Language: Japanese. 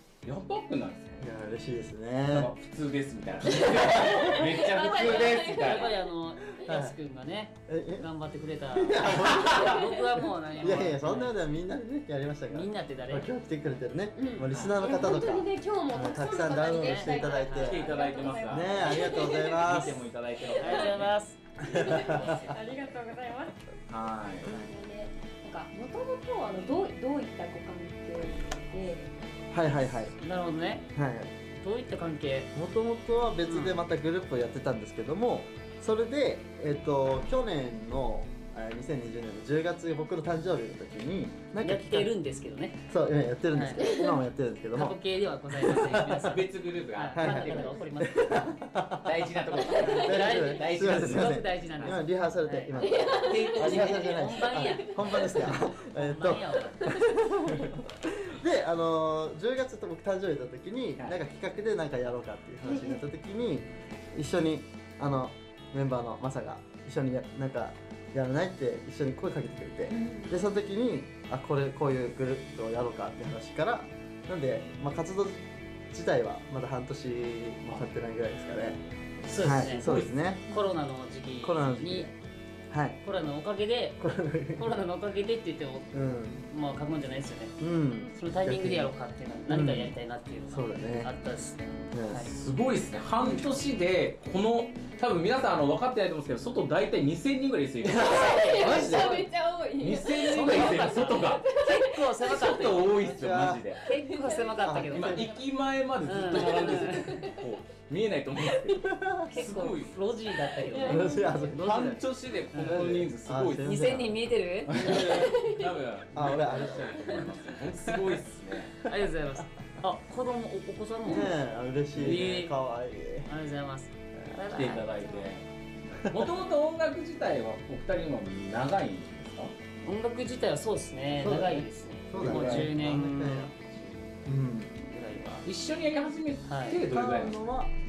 やばくないっすいやー、嬉しいですなんねか。普通ですみたいな。めっちゃ普通ですみたやっいぱな。りあのやすくんがねえ、頑張ってくれた僕はもう何え、もいやいやいや、そんなことはみんなでね、やりましたから。みんなって誰まあ今日来てくれてるねうん、もうリスナーの方と本か。当にね、ね今日もたくさんの方にねたくさんダウンロードしていただいて来ていただいてますが。ありがとうございま見すて。もいただいておはようございますありがとうございますます。はあのね、なんかもともとあのどうどういったご関係で、はいはいはい。なるほどねはい。どういった関係もともとは別でまたグループをやってたんですけども、それで、えっと去年のえー2020年の10月僕の誕生日の時になんかやって企画るんですけどねそう今やってるんですけど、今もやってるんですけど 過去も形ではございません皆さんい。別グループがはあっいまてだまだ怒ります大事なところ。大丈夫大大事事ななんんでですすすいすごませくん大事なんです今リハーサルはでい今ああリハーサルじゃない本番やあ本番ですよえっ本と番やであのー10月と僕誕生日の時に、はいなんか企画でなんかやろうかっていう話になった時に一緒にあのメンバーのマサが一緒にやなんかやらないって一緒に声かけてくれて、でその時にあこれこういうグループをやろうかって話からなんで、まあ、活動自体はまだ半年も経ってないぐらいですかねそうですはねい、そうですねコロナの時期にコロナの時期ではい コロナのおかげでコロナの時コロナのおかげでって言ってもうんまあ過言じゃないですよねうんそのタイミングでやろうかっていうのは何かやりたいなっていうそうのだねがあったですねうんはいすごいですね。半年でこの多分皆さんあの分かってないと思うんですけど、外大体2000人ぐらいですよ。マジでちゃ多い。 2000人ぐらいですよ。外が結構狭かった外よ多いっすよマジで。結構狭かったけど今駅前までずっと並んでて、こう見えないと思うんですけど。結すご構い路地だったけどよろねしいあそう半年でこの人数すごいっすあね。 2000人見えてる多分あ俺あれねすごいっすね。ありがとうございますあ子供おお子さんもえ嬉しいいいねかわいいありがとうございます来ていただいて。もともと音楽自体はお二人も長いんですか？音楽自体はそうですねそうだ長ねいですねそもううだね10年ぐらいうんは一緒にやり始めてはいどれぐ買らいなんうですか？のは